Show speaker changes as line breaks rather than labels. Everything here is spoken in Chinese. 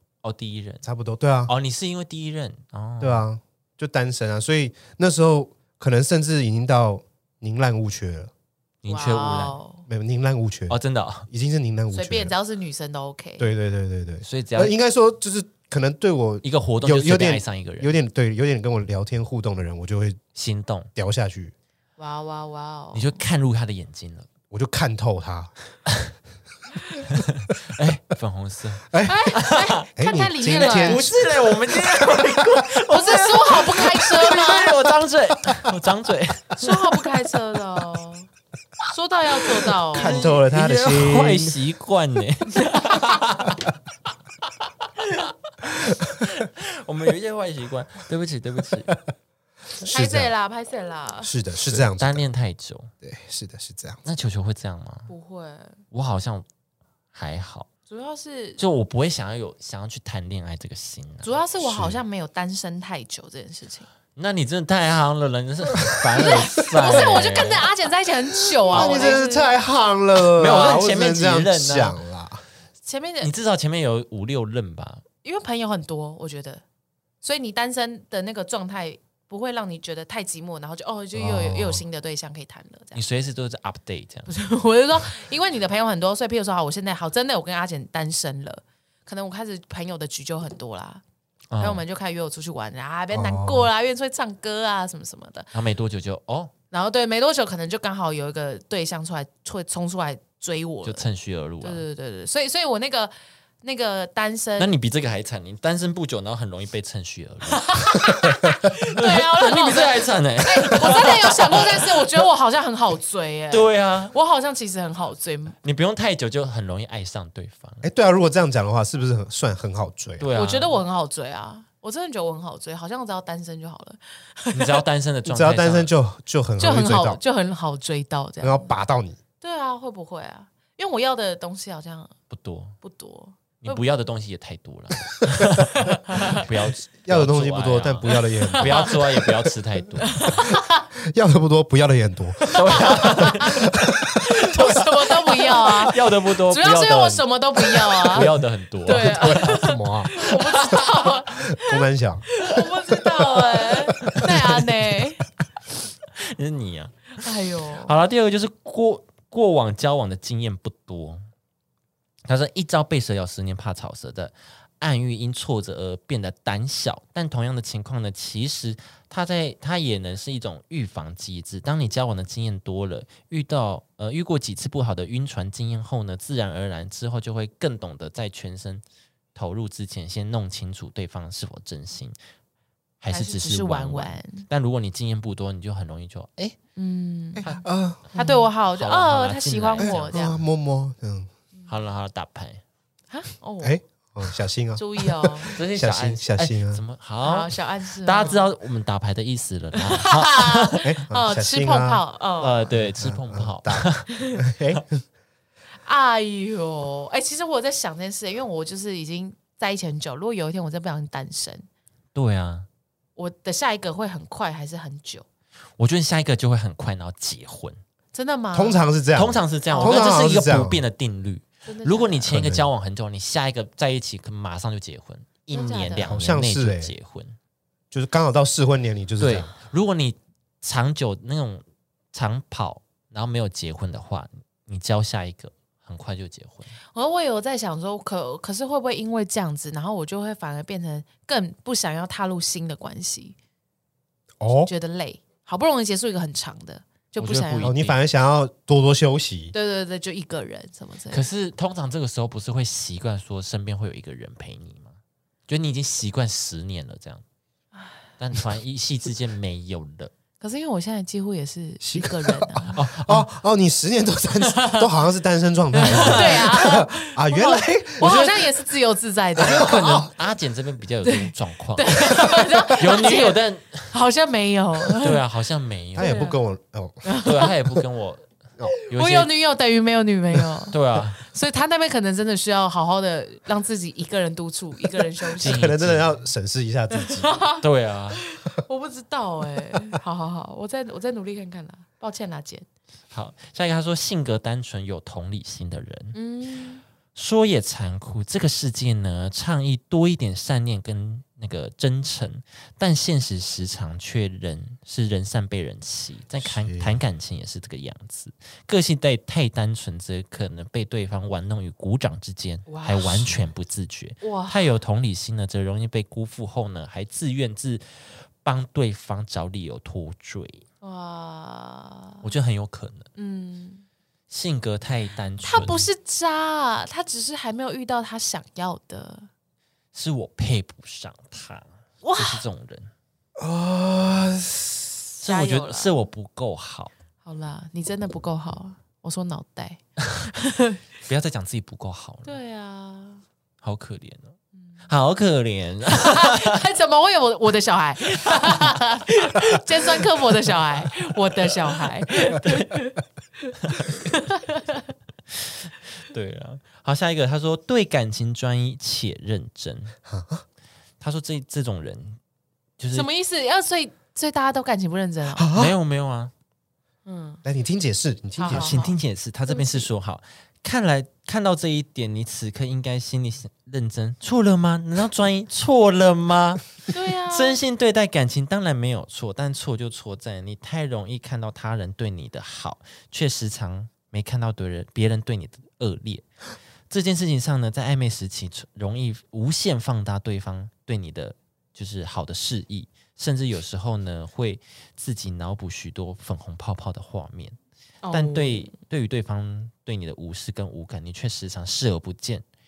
哦，第一任
差不多。对啊，
哦，你是因为第一任哦，
对啊，就单身啊，所以那时候可能甚至已经到宁滥勿缺了，
宁缺毋
哇
滥
哦
没有宁滥勿缺，
哦，真的、哦，
已经是宁滥勿缺了。
随便只要是女生都 OK，
对对对对对，
所以只要
呃，应该说就是可能对我
一个活动
有
就随
有
便
点
爱上一个人，
有点对，有点跟我聊天互动的人，我就会
心动，
聊下去，
哇哇哇哦
你，就看入他的眼睛了。
我就看透他。
哎，粉红色
哎哎，
哎
看
你
看里
今
面了欸，
天
不是嘞，我们今 天
不是说好不开车吗？
我张嘴， 我张嘴，
说好不开车的哦，说到要做到哦。
看透了他的心
你这坏习惯呢。 我们有一些坏习惯，对不起，对不起，
拍
是这
谁
样，
啦？拍谁啦？
是的，是这样子
单
的，
恋太久。
对，是的，是这样。
那球球会这样吗？
不会，
我好像还好，
主要是
就我不会想要有想要去谈恋爱这个心、啊。
主要是我好像没有单身太久这件事情。
那你真的太夯了，人真是 凡尔赛。
不是，我就跟着阿简在一起很久啊。
啊，
我
哎你真
的
是太夯了啦！
没有我
我
说前面
只能这样
几任啊
想啦。
前面
你
的，
至少前面有五六任吧？
因为朋友很多，我觉得，所以你单身的那个状态不会让你觉得太寂寞，然后就哦，就又有
哦
又有新的对象可以谈了这
你
样。
随时都是 update 这样。
我是说， 因为你的朋友很多，所以譬如说，好，我现在好，真的我跟阿简单身了，可能我开始朋友的局就很多啦。
嗯哦
朋友们就开始约我出去玩啊，别难过啦，约你出去唱歌啊，什么什么的。
然后没多久就哦，
然后对，没多久可能就刚好有一个对象出来，会冲出来追我
就
了。
趁虚而入
对
啊。
对对对对，所以所以我那个那个单身
那，你比这个还惨，你单身不久，然后很容易被趁虚而入。
对啊，我
你比
很好
这个还惨呢、
哎我真的有想过，但是我觉得我好像很好 追哎、
对啊，
我好像其实很好追，
你不用太久就很容易爱上对方。
哎，对啊，如果这样讲的话，是不是很算很好追？
对啊，
我觉得我很好追啊，我真的觉得我很好追，好像只要单身就好了，
你只要单身的
你
状态
只
上，
要单身就就
嗯
很
就
容易
很
追
好
到，
就很好追到这
然后
样。
拔到你。
对啊，会不会啊？因为我要的东西好像
不多，
不多，
你不要的东西也太 多了。不要
要的东西不
做爱
多，
啊
但不要的也很
不要做爱，也不要吃太 多。
要的不多，不要的也很多。
我什么都不要 啊。
要的不多，
主要是因为我什
么
么都不要 啊
不。要的很多。
对啊，
什么啊？
我不 知道，
公三 小，
我不知道哎、那阿 内，
是你啊。
哎呦，
好了，第二个就是过过往交往的经验不多。他说：“一朝被蛇咬，十年怕草蛇”的暗喻因挫折而变得胆小，但同样的情况呢，其实它在它也能是一种预防机制。当你交往的经验多了，遇到呃遇过几次不好的晕船经验后呢，自然而然之后就会更懂得在全身投入之前，先弄清楚对方是否真心，还是只是玩玩。
玩，
但如果你经验不多，你就很容易就哎、诶
嗯，
啊
他对我好，我就
好啦好
哦
啦，
他喜欢
进来
我这
啊，
样
摸摸，嗯，
好了好了，打牌。
啊，哦，
哎，哦，小心啊，
注意哦，
这些
小
暗
心
示
小心
哎
啊
怎么好
好，？小暗示哦，
大家知道我们打牌的意 思了啦。好，
哎，啊 小
哦，吃
心
泡
啊，
泡哦，
呃，对，吃碰不好。
哎，
哎呦，哎、其实我有在想这件事，因为我就是已经在一起很久，如果有一天我真的不小心单身，
对啊，
我的下一个会很快还是很久？
我觉得下一个就会很快，然后结婚，
真的吗？
通常是这样，
通常是这样，我
通
觉
常
得这是一
好像是
个
这样
不变的定律。
真的假的
如果你前一个
可能
交往很久，你下一个在一起，可能马上就结婚，一
真的假
年
的
两
好
年
像
内
是
就
欸
结婚。
就是刚好到适婚年龄就是这欸
对
样，，
如果你长久那种长跑，然后没有结婚的话，你交下一个很快就结婚。
然后我也有在想说，可可是会不会因为这样子，然后我就会反而变成更不想要踏入新的关系，
哦
觉得累，好不容易结束一个很长的，就
我
不
觉得
想
不一
要
哦，。你反而想要多多休 息，
对对对，就一个人什么之类
可
的。
是通常这个时候不是会习惯说身边会有一个人陪你吗？就你已经习惯十年了这样，但突然一夕之间没有 了，
可是因为我现在几乎也是一个人 啊，
哦哦，你十年都单身，都好像是单 身状态
对啊，
啊！原来
我好像也是自由自在的，
可能阿简这边比较有这种状况，有
阿
女
简
友，但
好像没有。
对啊，好像没有
哎
他，也不跟我哦，
对啊，他也不跟我
哦
有一
我有
些，
女友等于没有女 朋友，
对啊，
所以他那边可能真的需要好好的让自己一个人独处，一个人休
经。
息
营
可能真的要审视一下自己。
对啊，
我不知道哎、好好好，我再我再努力看看啦。抱歉啦，姐。
好，下一个他说性格单纯有同理心的人，
嗯，
说也残酷，这个世界呢，倡议多一点善念跟那个真诚，但现实时常却人是人善被人欺，在谈
是
谈感情也是这个样子。个性太太单纯，则可能被对方玩弄于鼓掌之间，
哇
还完全不自觉。
哇，
太有同理心呢，则容易被辜负后呢，还自愿自帮对方找理由脱罪。
哇，
我觉得很有可能
嗯，
性格太单纯，
他不是渣，他只是还没有遇到他想要的。
是我配不上他，
哇
就是这种人。
啊，
是
加
我觉
油
得
啦
是我不够好，
好啦，你真的不够好啊！我说脑袋。
不要再讲自己不够好了，
对嗯啊，
好可怜哦，好可怜。
哎怎么会有我我的小孩？ 尖酸刻薄的小孩，我的小 孩。
对啊，好，下一个他说对感情专一且认 真，他说这这种人就是
什么意思？要所以所以大家都感情不认真啊、
没有没有啊，
嗯，
来，你听解释，你听解
好
释。
请听解释。他这边是说好，看来看到这一点，你此刻应该心里想认真，错了吗？难道专一错了吗？
对啊，
真心对待感情当然没有错，但错就错在你太容易看到他人对你的好，却时常没看到别人别人对你的恶劣。这件事情上呢，在暧昧时期容易无限放大对方对你的就是好的示意，甚至有时候呢会自己脑补许多粉红泡泡的画面。
哦
但对对于对方对你的无视跟无感，你却时常视而不见。